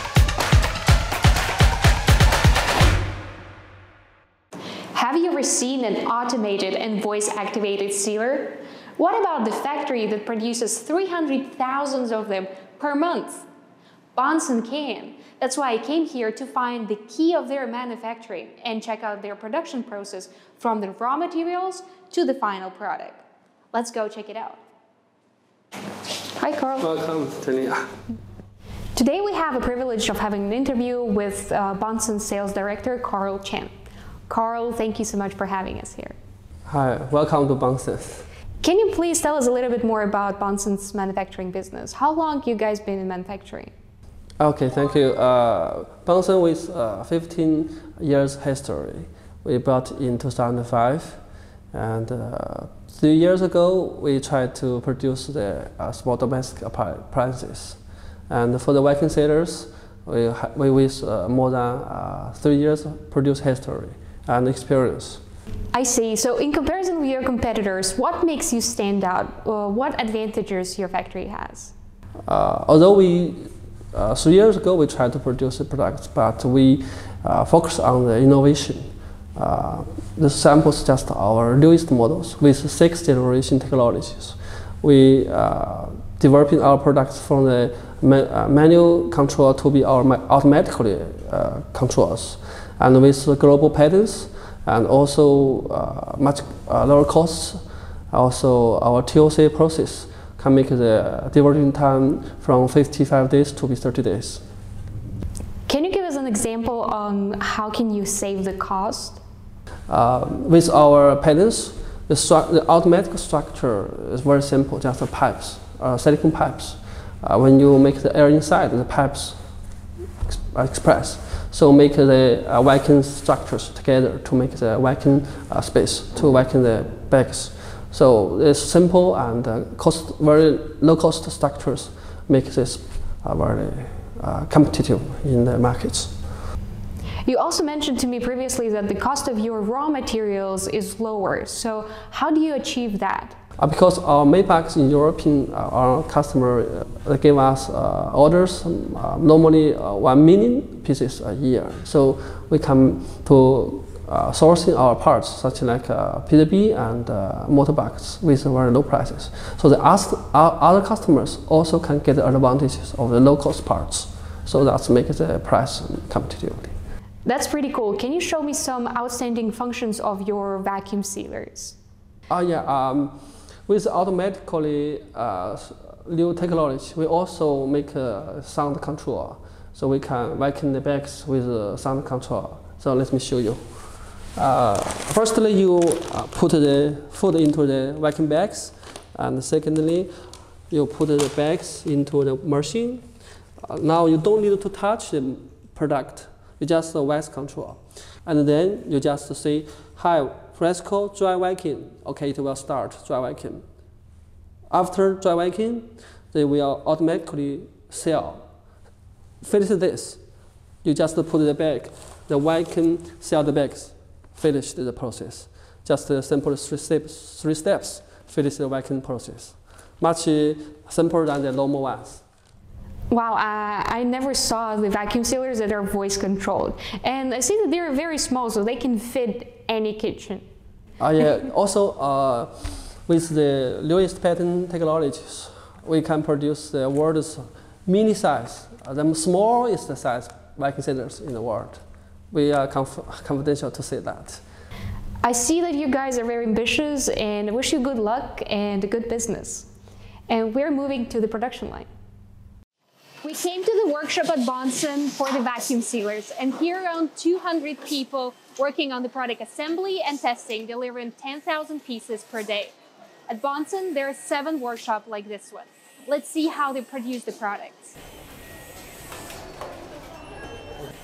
Voice-activated sealer? What about the factory that produces 300,000 of them per month? Bonsen can. That's why I came here to find the key of their manufacturing and check out their production process from the raw materials to the final product. Let's go check it out. Hi, Carl. Welcome, Tania. Today we have a privilege of having an interview with uh, sales director Carl Chen. Carl, thank you so much for having us here. Hi, welcome to Bonsen. Can you please tell us a little bit more about Bonsen's manufacturing business? How long you guys been in manufacturing? Okay, thank you. Uh, Bonsen with uh, 15 years history. We bought in 2005, and uh, three years ago we tried to produce the uh, small domestic appliances. And for the vacuum sealers, we, we with uh, more than uh, three years produce history and experience. I see. So in comparison with your competitors, what makes you stand out? Uh, what advantages your factory has? Uh, although we, uh, three years ago, we tried to produce the products, but we uh, focus on the innovation. Uh, the samples just our newest models with sixth generation technologies. We uh, developing our products from the ma manual control to be our automatically controls and with global patents and also uh, much uh, lower costs. Also, our TOC process can make the delivery time from 55 days to be 30 days. Can you give us an example on how can you save the cost? Uh, with our patents, the, the, automatic structure is very simple, just the pipes, uh, silicon pipes. Uh, when you make the air inside, the pipes express. So make the uh, vacuum structures together to make the vacuum uh, space to vacuum the bags. So it's simple and uh, cost very low cost structures make this uh, very uh, competitive in the markets. You also mentioned to me previously that the cost of your raw materials is lower. So how do you achieve that? Uh, because our Maybachs in European, uh, our customer uh, give us uh, orders um, uh, normally uh, one million pieces a year. So we come to sourcing our parts such like PCB and motorbikes with very low prices. So the other customers also can get the advantages of the low cost parts. So that makes the price competitive. That's pretty cool. Can you show me some outstanding functions of your vacuum sealers? Oh yeah. Um, with automatically uh, new technology, we also make a sound control. So we can vacuum the bags with a sound control. So let me show you. Uh, firstly, you uh, put the food into the vacuum bags. And secondly, you put the bags into the machine. Uh, now you don't need to touch the product. You just voice control. And then you just say, hi, press Fresco dry vacuum. Okay, it will start dry vacuum. After dry vacuum, they will automatically seal. Finish this. You just put the bag, the vacuum seal the bags. Finish the process. Just a simple three steps. Three steps. Finish the vacuum process. Much simpler than the normal ones. Wow, uh, I never saw the vacuum sealers that are voice controlled. And I see that they're very small, so they can fit any kitchen. Uh, yeah, also uh, with the newest patent technologies, we can produce the world's mini size. Uh, the smallest is the size vacuum sealers in the world. We are conf confidential to say that. I see that you guys are very ambitious and I wish you good luck and good business. And we're moving to the production line. We came to the workshop at Bonsen for the vacuum sealers, and here around 200 people working on the product assembly and testing, delivering 10,000 pieces per day. At Bonsen, there are seven workshops like this one. Let's see how they produce the products.